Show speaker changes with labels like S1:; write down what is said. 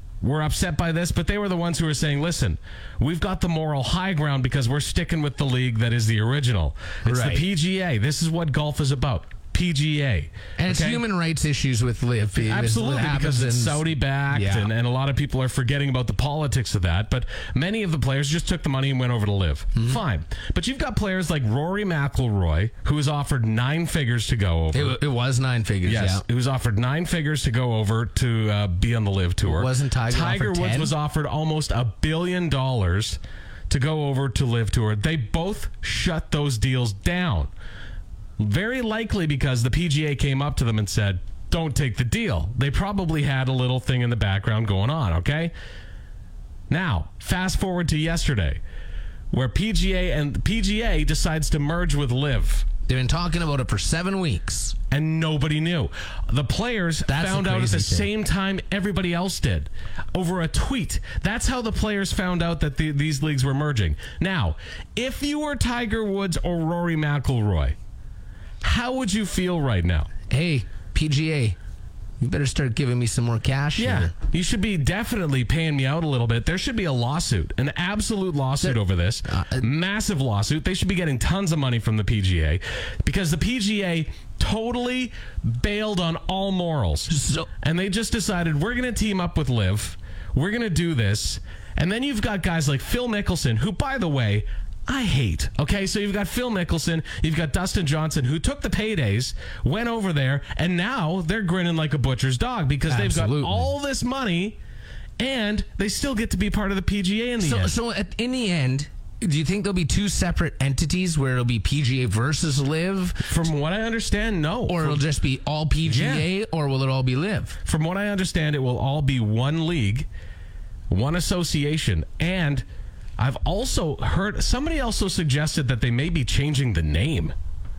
S1: were upset by this, but they were the ones who were saying, listen, we've got the moral high ground because we're sticking with the league that is the original. It's
S2: Right.
S1: the PGA. This is what golf is about. PGA.
S2: And it's
S1: okay?
S2: human rights issues with Live. It- it
S1: Absolutely,
S2: happens
S1: because it's
S2: in-
S1: Saudi backed,
S2: Yeah.
S1: and, and a lot of people are forgetting about the politics of that. But many of the players just took the money and went over to live.
S2: Mm-hmm.
S1: Fine, but you've got players like Rory McIlroy, who was offered nine figures to go over.
S2: It, wa- it was nine figures.
S1: Yes,
S2: Yeah.
S1: who was offered nine figures to go over to uh, be on the live tour.
S2: Wasn't Tiger
S1: Tiger
S2: offered
S1: Woods
S2: 10?
S1: was offered almost a billion dollars to go over to live tour. They both shut those deals down. Very likely because the PGA came up to them and said, "Don't take the deal." They probably had a little thing in the background going on, okay? Now, fast forward to yesterday where PGA and PGA decides to merge with Live
S2: They've been talking about it for seven weeks.
S1: and nobody knew. The players
S2: That's
S1: found
S2: the
S1: out at the
S2: crazy
S1: same
S2: thing.
S1: time everybody else did over a tweet. That's how the players found out that the, these leagues were merging. Now, if you were Tiger Woods or Rory McIlroy, how would you feel right now?
S2: Hey, PGA, you better start giving me some more cash.
S1: Yeah,
S2: here.
S1: you should be definitely paying me out a little bit. There should be a lawsuit, an absolute lawsuit over this.
S2: Uh,
S1: Massive lawsuit. They should be getting tons of money from the PGA because the PGA totally bailed on all morals.
S2: So-
S1: and they just decided we're going to team up with Liv. We're going to do this. And then you've got guys like Phil Mickelson, who, by the way, I hate. Okay, so you've got Phil Mickelson, you've got Dustin Johnson, who took the paydays, went over there, and now they're grinning like a butcher's dog because they've
S2: Absolutely.
S1: got all this money, and they still get to be part of the PGA in the
S2: So,
S1: end.
S2: so at, in the end, do you think there'll be two separate entities where it'll be PGA versus Live,
S1: From what I understand, no.
S2: or it'll just be all PGA, or will it all be Live?
S1: From what I understand, it will all be one league, one association, and I've also heard somebody also suggested that they may be changing the name.